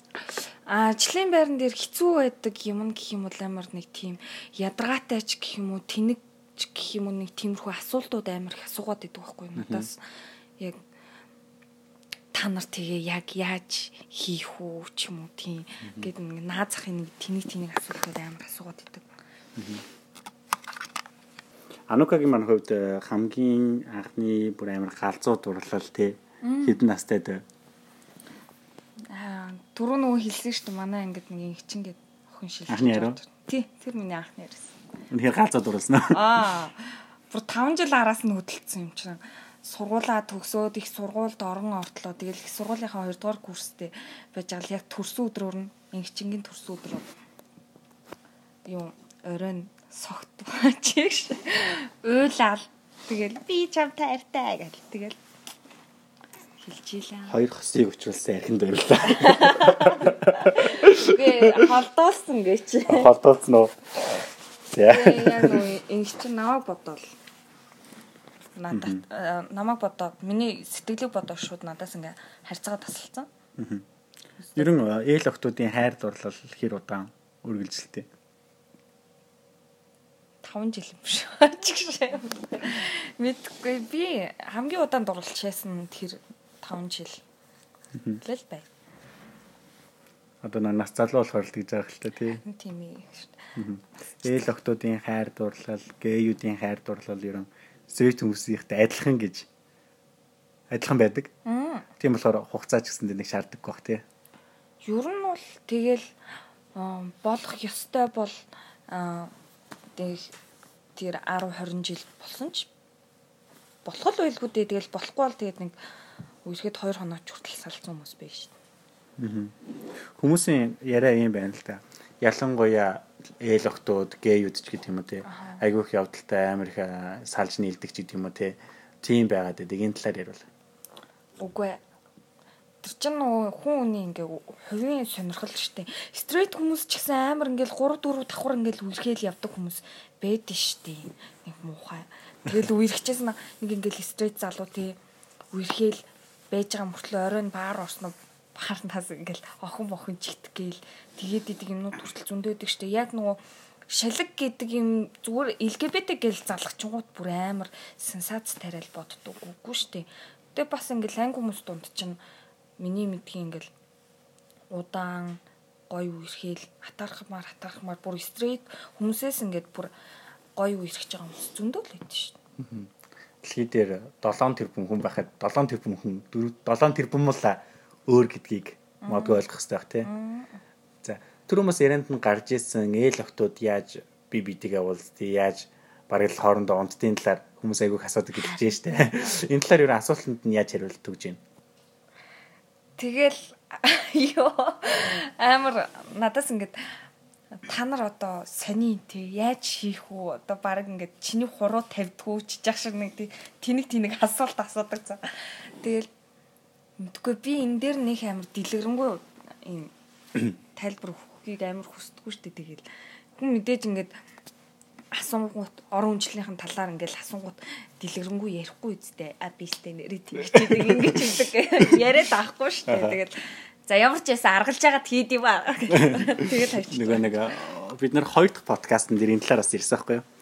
Ажлын байран дээр хэцүү байдаг юм гэх юм бол амар нэг тийм ядаргаатай ч гэх юм уу тэнэг ч гэх юм уу нэг тиймэрхүү асуултууд амар их асуугаад идэг байхгүй надаас яг та нар тэгээ яг яаж хийх үү ч юм уу тийм. Гэдэг нэг наад захын нэг тэнийг тэнийг асуултууд амар асуугаад идэг. Анукагийн маань хувьд э, хамгийн анхны бүр амар галзуу дурлал тий хэдэн настай дээ. Түрүү нөгөө хэлсэн шүү дээ манай ангид нэг их чинь гээд охин шилжиж Анхны яруу? Тий, тэр миний анхны яриасан. Үнэхээр галзуу дурлсан? Аа. Бүр 5 жил араас нь хөдөлгдсөн юм чинь. Сургуулаа төгсөөд их сургуульд орон ортлоо. Тэгэл их сургуулийнхаа 2 дугаар курстэй байж байгаа л яг төрсөн өдрөөр нь ингчингийн төрсөн өдрөө юм оройн согт баачиж уйлал тэгэл би чамтай хайртай гэл тэгэл хэлчихлээ. Хоёр хосыг өчрүүлсэн архинд баярлаа. Үгүй холдуулсан гэж. Холдуулсан уу? За. Яг ингэ чи намайг бодвол надад э, намайг бодоод миний сэтгэлийг бодоод шууд надаас ингээ харьцаа тасалсан. Ер нь ээл охтуудын хайр дурлал хэр удаан үргэлжилтэй. 5 жил юм шүү. Мэдгүй би хамгийн удаан дурлалчаасан тэр 5 жил. Лэл бай. Одоо нас залуу болохоор л тэгж байгаа л та тий. Тийм ээ. Ээл охтуудын хайр дурлал, гээюудын хайр дурлал ер нь стрит хүмүүсийнхтэй адилхан гэж адилхан байдаг. Тийм болохоор хугацаа ч гэсэндээ нэг шаарддаг бах тий. Ер нь бол тэгэл болох ёстой бол тэр 10 20 жил болсон ч болох л байлгүй дээ тэгэл болохгүй бол тэгээд нэг үерхэд 2 хоног хүртэл салсан хүмүүс байж шин. Хүмүүсийн яриа юм байна л да. Ялангуяа ээл охтууд, гээюуд ч гэдэг юм уу тий. Айгүйх явдалтай амар их салж нийлдэг ч гэдэг юм уу тий. Тийм байгаад байдаг. Энэ талаар ярил. Үгүй ээ. Тэр чинь нөгөө хүн хүний ингээ хувийн сонирхол штэ. Стрейт хүмүүс ч гэсэн амар ингээл 3 4 давхар ингээл үлгээл явдаг хүмүүс байдаг штэ. Нэг муухай. Тэгэл үерхчээс нэг ингээл стрейт залуу тий үерхэл байж байгаа мөртлөө оройн баар орсноо баарнаас ингээл охин бохин чигт гээл тэгээд идэг юмнууд хүртэл зөндөөдөг штэ. Яг нөгөө шалэг гэдэг юм зүгээр LGBT гэл залгчингууд бүр амар сенсац тариал боддог үгүй штэ. Тэгээ бас ингээл анги хүмүүс дунд чинь миний мэдхийн ингээл удаан гоё үерхэл хатаархмаар хатаархмаар бүр стрейт хүмүүсээс ингээд бүр гоё үерхэж байгаа хүмүүс зөндөө л байдаг дээ. Дэлхий дээр 7 тэрбум хүн байхад 7 тэрбум хүн 7 тэрбум л өөр гэдгийг модгүй ойлгох хэрэгтэй бах тий. За тэр хүмүүс ярианд нь гарч ирсэн ээл охтууд яаж би бидигээ уулзтыг яаж бараг л хоорондоо унтдгийн талаар хүмүүс айгүйх асуудаг гэж байна штэ. Энэ талаар юу асуултанд нь яаж хариулт өгж байна? Тэгэл ёо амар надаас ингээд та нар одоо сони тий яаж хийх үү одоо баг ингээд чиний хуруу тавьдгүү чижих шиг нэг тий тэнэг тэнэг асуулт асуудаг за. Тэгэл мэдгүй би энэ дээр нэг амар дэлгэрэнгүй юм тайлбар өгөхийг амар хүсдэггүй шүү дээ тэгэл. Хүн мэдээж ингээд асуунгууд орон үнжлийнхэн талаар ингээл асуунгууд дэлгэрэнгүй ярихгүй үстэй а бистэй нэрээ тэгчээд ингэж хэлдэг яриад авахгүй шүү дээ тэгэл за ямар ч байсан аргалж байгаа хийд юм аа тэгэл тавьчих Нөгөө нэг бид нар хоёр дахь подкастн дээр энэ талаар бас ирсэн байхгүй юу?